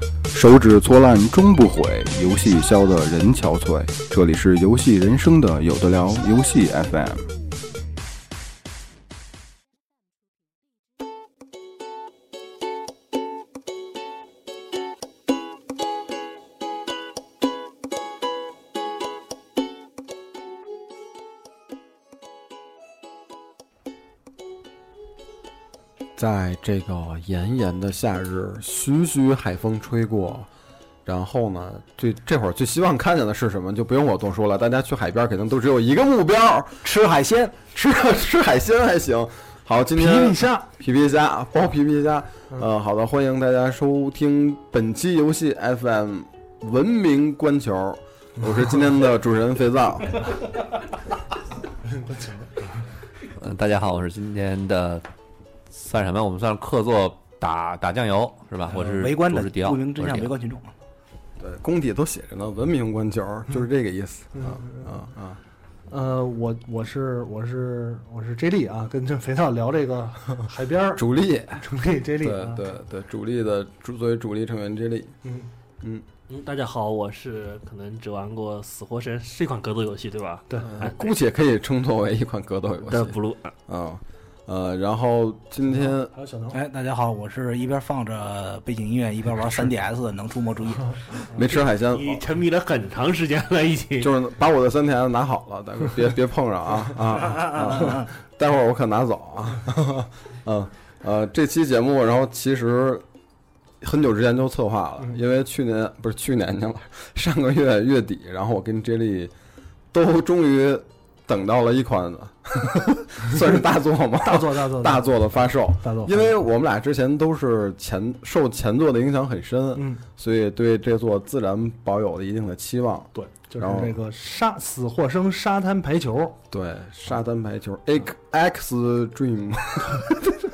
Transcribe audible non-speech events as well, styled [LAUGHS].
手指搓烂终不悔，游戏消得人憔悴。这里是游戏人生的有的聊游戏 FM。在这个炎炎的夏日，徐徐海风吹过，然后呢，最这会儿最希望看见的是什么？就不用我多说了，大家去海边肯定都只有一个目标，吃海鲜，吃吃海鲜还行。好，今皮天皮虾，皮皮虾，包皮皮虾。呃，好的，欢迎大家收听本期游戏 FM 文明观球，我是今天的主持人肥皂。嗯，大家好，我是今天的算什么？我们算是客座打打酱油是吧？我是呃围观的我是迪奥，不明真我相是迪围奥观群众。对，工体都写着呢，文明观球就是这个意思嗯啊啊啊！呃，我我是我是我是 J 莉啊，跟这肥皂聊这个海边儿 [LAUGHS] 主力，主力 J 莉对啊，对对，主力的主作为主力成员之力，嗯，嗯，嗯，大家好，我是可能只玩过《死活神》是一款格斗游戏，对吧？哎对，呃姑且可以称作为一款格斗游的戏 Blue，啊。呃，然后今天还有小能，哎，大家好，我是一边放着背景音乐一边玩 3DS 的，能出没注 [LAUGHS] 意。没吃海鲜，你沉迷了很长时间了，已经。就是把我的三甜拿好了，大哥别别碰着啊啊啊！待会儿我可拿走啊。嗯呃，这期节目，然后其实很久之前就策划了，因为去年不是去年去了，上个月月底，然后我跟 J 莉都终于等到了一款算是大作吗？大作大 [LAUGHS] 作大作的发售，大作，因为我们俩之前都是前受前作的影响很深，嗯，所以对这作自然保有了一定的期望。对，就是然后这个沙死或生沙滩排球，对，沙滩排球，X X Dream，